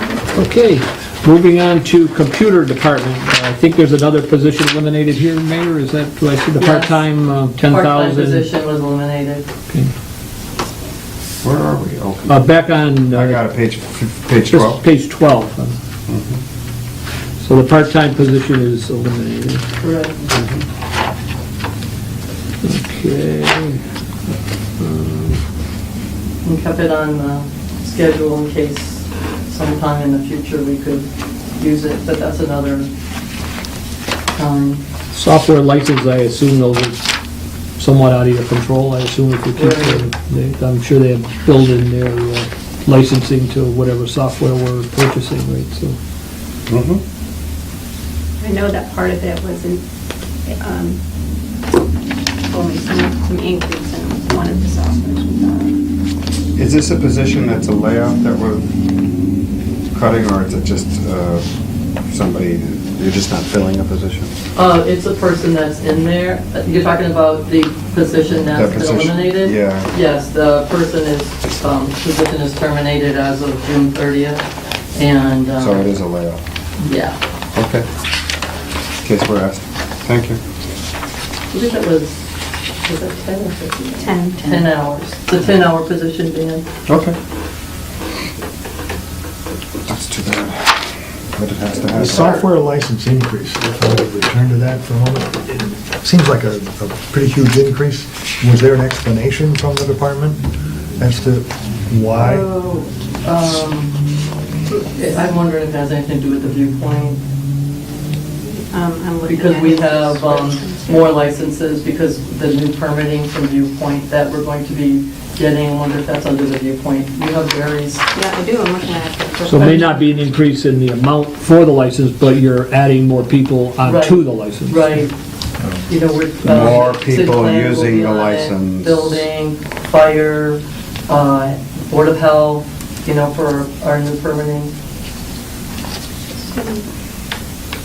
Okay, moving on to computer department. Uh, I think there's another position eliminated here, Mayor, is that, do I see the Yes. part-time uh, 10,000? Part-time position was eliminated. Where are we? Okay. Uh, Back on, I uh, got a page, f- page just 12. page 12. uh, Mm-hmm. So the part-time position is eliminated. Correct. Okay, Uh, And kept it on the schedule in case sometime in the future we could use it, but that's another time. software license, I assume those are somewhat out of your control, I assume if you keep them. they- I'm sure they have built in their uh, licensing to whatever software we're purchasing, right, so. Mhm. I know that part of it was in, um, told me some, some increase in one of the softwares we got. Is this a position that's a layoff that we're cutting, or is it just uh, somebody, you're just not filling a position? Uh, it's a person that's in there, you're talking about the position That that's been position, eliminated? yeah. Yes, the person is, um, position is terminated as of June thirtieth, and, Uh, um. So it is a layoff. Yeah, Okay. In case we're asked. Thank you. I think it was, was it ten or fifteen? Ten. Ten hours, it's a ten-hour position, Dan. Okay. That's too bad. But it has to happen. The software license increase, if I could return to that for a moment, it seems like a, a pretty huge increase. Was there an explanation from the department as to why? Oh, um, I'm wondering if it has anything to do with the viewpoint, Um, I'm looking because at we it. have, um, more licenses, because the new permitting from viewpoint that we're going to be getting, I wonder if that's under the viewpoint. You have various, Yeah, I do, I'm looking at it. So it may not be an increase in the amount for the license, but you're adding more people onto Right. the license. right, you know, with. um, More city people plan will using be the on it, license. Building, fire, uh, board of health, you know, for our new permitting.